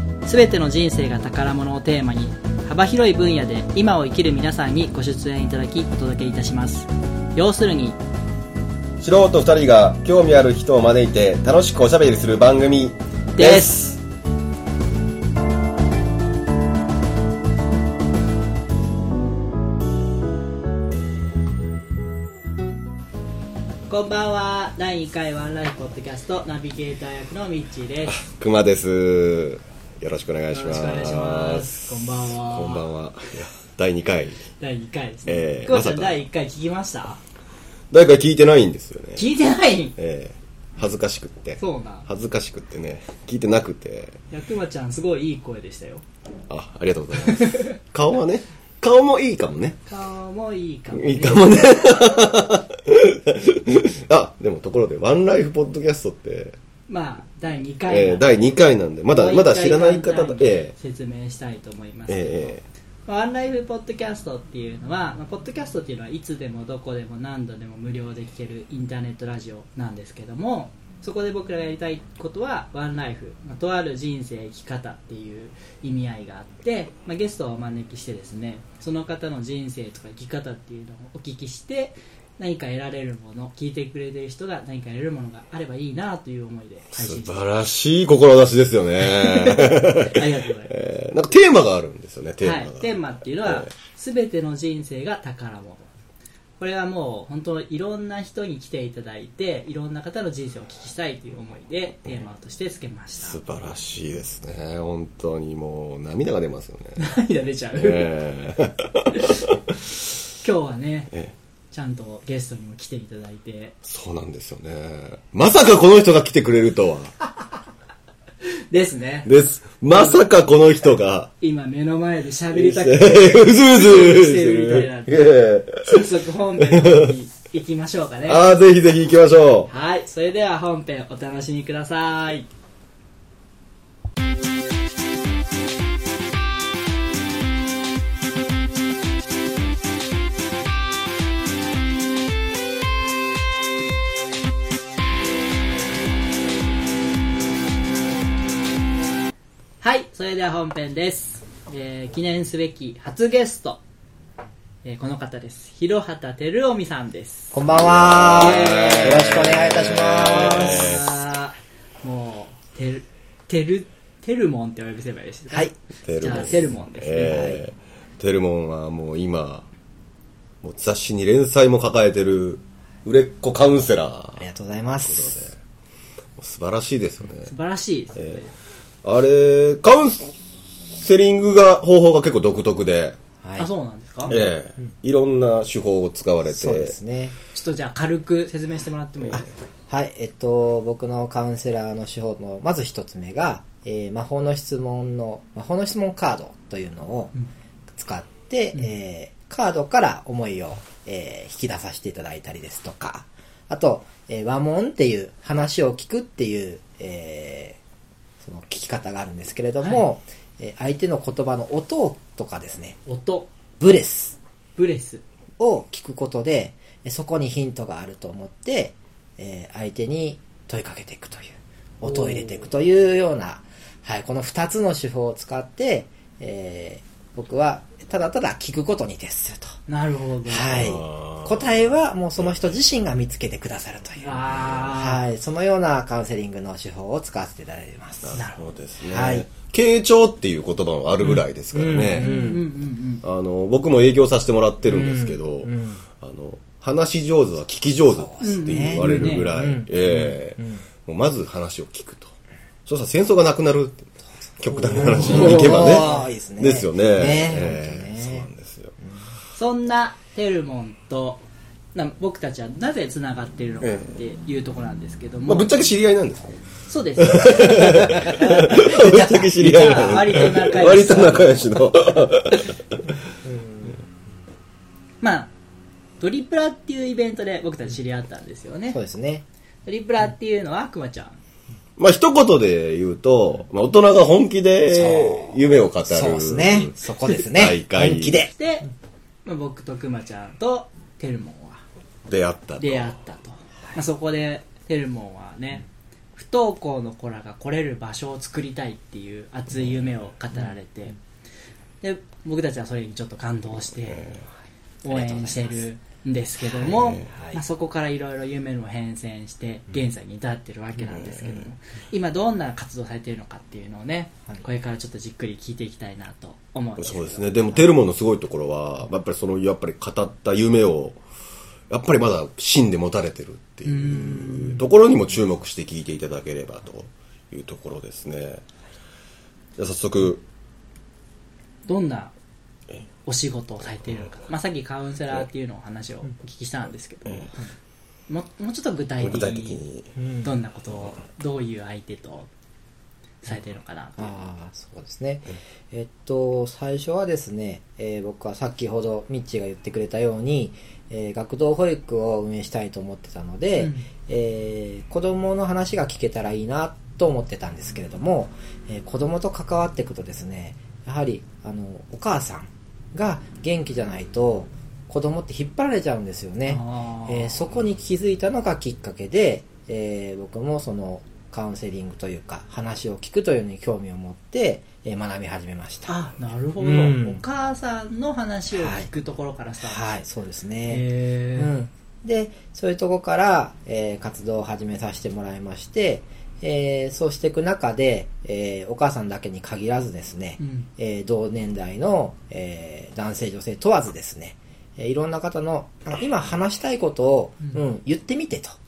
全ての人生が宝物をテーマに幅広い分野で今を生きる皆さんにご出演いただきお届けいたします要するに素人2人が興味ある人を招いて楽しくおしゃべりする番組ですこんばんは第2回ワンライフポッドキャストナビゲーター役のミッチーですくまですよろしくお願いしますよろしくお願いしますこんばんはこんばんは第2回第2回ですね、ええくまちゃんまさか第1回聞きました誰か聞いてないんですよね聞いてないええ恥ずかしくってそうな恥ずかしくってね聞いてなくていやくまちゃんすごいいい声でしたよあありがとうございます 顔はね顔もいいかもね顔もいいかもねいい かもねあでもところでワンライフポッドキャストってまあ第2回えー第2回なんでまだまだ知らない方だでえ説明したいと思いまえすけど、えまあワンライフポッドキャストっていうのは、まあ、ポッドキャストっていうのはいつでもどこでも何度でも無料で聴けるインターネットラジオなんですけどもそこで僕らがやりたいことはワンライフ、まあ、とある人生生き方っていう意味合いがあって、まあ、ゲストをお招きしてですねその方の人生とか生き方っていうのをお聞きして何か得られるもの聞いてくれてる人が何か得られるものがあればいいなという思いで配素信して晴らしい志ですよ ね、ありがとうございますえーなんかテーマがあるんですよねテーマはが、い、テーマっていうのは、えすべての人生が宝物これはもう本当いろんな人に来ていただいていろんな方の人生をお聞きしたいという思いでテーマとしてつけまし素た晴らしいですね本当にもう涙が出ますよね、 涙出ちゃう、ええ今日はね、えちゃんとゲストにも来ていただいてそうなんですよねまさかこの人が来てくれるとはですねですまさかこの人が今目の前で喋えりーたうくずうてず してるみたいなんでええ早速本編の方に行きましょう かねああぜひぜひ行きましょうはい、それでは本編お楽しみください。はい、それでは本編です。えー記念すべき初ゲスト、えーこの方です。広畑照臣さんです。こんばんはイエー。イよろしくお願いいたします。あーもう、てる、てる、てるもんってお呼びすればよろしいですかはい。テじゃあ、てるもんですね。はいえーテルモンはもう今、もう雑誌に連載も抱えてる、売れっ子カウンセラあー。りがとうございます。素晴らしいですよね。素晴らしいですね。あれ、カウンセリングが、方法が結構独特で、はあ、い。そうなんですか、ちょええいろんな手法を使われて、そうですね。っとじゃあ軽く説明してもらってもいいですかはい。えっと、僕のカウンセラーの手法の、まず一つ目が、えー魔法の質問の、魔法の質問カードというのをん使って、えーカードから思いを、えー引き出させていただいたりですとか、あと、えー和問っていう話を聞くっていう、えーその聞き方があるんですけれども、えー相手の言葉の音とかですね、音、ブレスブレス、を聞くことで、えそこにヒントがあると思って、えー相手に問いかけていくという、音を入れていくというような、はい、この二つの手法を使って、えー僕はただただ聞くことに徹すると。なるほど。はあーい。答えはもうその人自身が見つけてくださるという。あはい。そのようなカウンセリングの手法を使わせていただいてます。そうですね。はい傾聴っていう言葉もあるぐらいですからね。ーうんうんうん。あの、僕も営業させてもらってるんですけど、んあの、話し上手は聞き上手って言われるぐらい、そうですねええもうまず話を聞くと。そうしたら戦争がなくなるって、極端な話にいけばおーね。いいですねですよね。ねええ本当そうねなんですよ。そんなテルモンと、な僕たちはなぜ繋がっているのかっていうところなんですけどまも、あ、ぶっちゃけ知り合いなんですね。そうですね、ぶっちゃけ知り合いなんです。割と仲良し割と仲良しの。 まあドリプラっていうイベントで僕たち知り合ったんですよねそうですね。ドリプラっていうのはくまちゃんまあ、一言で言うと、まあ、大人が本気で夢を語る。そうですね。そこですね。大会本気でそし。てまあ、僕とくまちゃんとテルモンは出会ったと。出会ったと、まあ、そこでテルモンはね不登校の子らが来れる場所を作りたいっていう熱い夢を語られてで僕たちはそれにちょっと感動して応援してるんですけども、はいはいまあ、そこからいろいろ夢も変遷して現在に至ってるわけなんですけども今どんな活動されてるのかっていうのをねはいこれからちょっとじっくり聞いていきたいなと思うんですけそどうですね。でも、テルモのすごいところは、やっぱりその、やっぱり語った夢を、やっぱりまだ芯で持たれてるっていうところにも注目して聞いていただければというところですね。じゃあ早速、どんなお仕事をされているのか、まあ、さっきカウンセラーっていうのを話をお聞きしたんですけど、ももうちょっと具体具的体的にに。うんどんなことをどういう相手とされているのかなとああそうですね、えっと最初はですね、えー僕は先ほどミッチーが言ってくれたように、えー学童保育を運営したいと思ってたので、うんえー子供の話が聞けたらいいなと思ってたんですけれども、えー子供と関わっていくとですねやはりあのお母さんが元気じゃないと子供って引っ張られちゃうんですよね。あーえーそこに気づいたのがきっかけで、えー僕もそのカウンセリングというか話を聞くというのに興味を持って、えー学び始めましたあなるほど、うんお母さんの話を聞くところからさ、はいそうですね、へうーん、でそういうとこから、えー活動を始めさせてもらいまして、えーそうしていく中で、えーお母さんだけに限らずですね、うんえー同年代の、えー男性女性問わずですね、えーいろんな方のなんか今話したいことを、うんうん、言ってみてと